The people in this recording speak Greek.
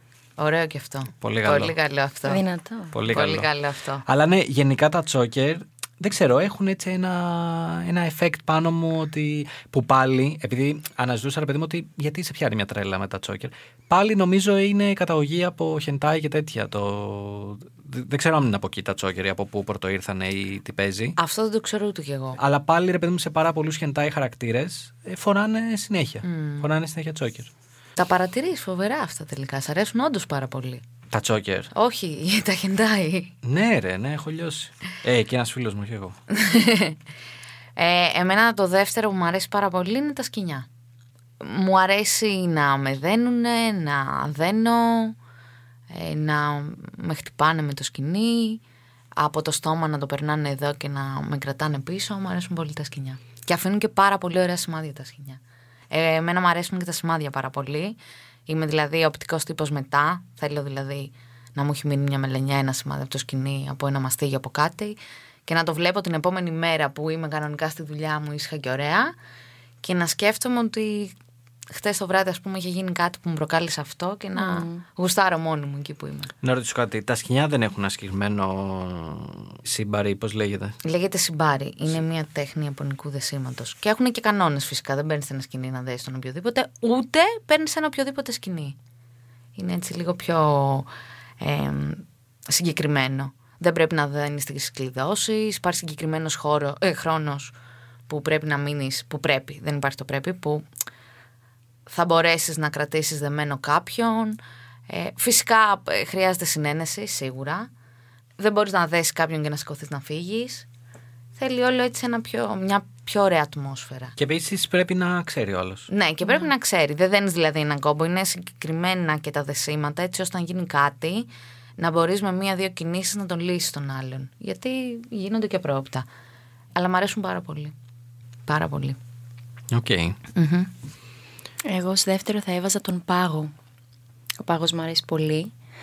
Ωραίο και αυτό. Πολύ καλό. Πολύ καλό αυτό. Δυνατό. Πολύ, Πολύ καλό. καλό αυτό. Αλλά ναι, γενικά τα τσόκερ, δεν ξέρω, έχουν έτσι ένα, ένα effect πάνω μου ότι, που πάλι, επειδή αναζητούσα ρε παιδί μου ότι γιατί σε πιάνει μια τρέλα με τα τσόκερ, πάλι νομίζω είναι καταγωγή από χεντάι και τέτοια. Το... δε- Δεν ξέρω αν είναι από εκεί τα τσόκερ ή από πού πρωτοήρθανε ή τι παίζει. Αυτό δεν το ξέρω ούτε κι εγώ. Αλλά πάλι ρε παιδί μου σε πάρα πολλού χεντάι χαρακτήρε ε, φοράνε συνέχεια. Φοράνε συνέχεια τσόκερ. Τα παρατηρείς φοβερά αυτά τελικά. Σ' αρέσουν όντω πάρα πολύ. Τα τσόκερ. Όχι, τα χεντάει. Ναι, ρε, ναι, έχω λιώσει. Ε, και ένα φίλο μου, όχι εγώ. Ε, εμένα το δεύτερο που μου αρέσει πάρα πολύ είναι τα σκοινιά. Μου αρέσει να με δένουνε, να δένω, ε, να με χτυπάνε με το σκοινί, από το στόμα να το περνάνε εδώ και να με κρατάνε πίσω. Μου αρέσουν πολύ τα σκοινιά. Και αφήνουν και πάρα πολύ ωραία σημάδια τα σκοινιά. Ε, εμένα μου αρέσουν και τα σημάδια πάρα πολύ. Είμαι δηλαδή οπτικό τύπο μετά. Θέλω δηλαδή να μου έχει μείνει μια μελενιά, ένα σημάδι από το σκηνή, από ένα μαστίγιο, από κάτι. Και να το βλέπω την επόμενη μέρα που είμαι κανονικά στη δουλειά μου, ήσυχα και ωραία. Και να σκέφτομαι ότι χτε το βράδυ, α πούμε, είχε γίνει κάτι που μου προκάλεσε αυτό και να γουστάρω μόνη μου εκεί που είμαι. Να ρωτήσω κάτι. Τα σκοινιά δεν έχουν ασκηγμένο σύμπαρη, πώ λέγεται. Λέγεται συμπάρι. Είναι μια τέχνη ιαπωνικού δεσίματο. Και έχουν και κανόνε φυσικά. Δεν παίρνει ένα σκηνή να δέσει τον οποιοδήποτε, ούτε παίρνει ένα οποιοδήποτε σκηνή. Είναι έτσι λίγο πιο ε, συγκεκριμένο. Δεν πρέπει να δένει τι κλειδώσει. Υπάρχει συγκεκριμένο ε, χρόνο που πρέπει να μείνει. Που πρέπει. Δεν υπάρχει το πρέπει. Που θα μπορέσει να κρατήσει δεμένο κάποιον. Ε, φυσικά ε, χρειάζεται συνένεση, σίγουρα. Δεν μπορεί να δέσει κάποιον και να σηκωθεί να φύγει. Θέλει όλο έτσι ένα πιο, μια πιο ωραία ατμόσφαιρα. Και επίση πρέπει να ξέρει όλο. Ναι, και πρέπει να ξέρει. Δεν δένει δηλαδή έναν κόμπο. Είναι συγκεκριμένα και τα δεσίματα, έτσι ώστε να γίνει κάτι, να μπορεί με μία-δύο κινήσει να τον λύσει τον άλλον. Γιατί γίνονται και πρόοπτα. Αλλά μου αρέσουν πάρα πολύ. Πάρα πολύ. Οκ. Ε, Μμμ. Εγώ ως δεύτερο θα έβαζα τον πάγο. Ο πάγος μου αρέσει πολύ.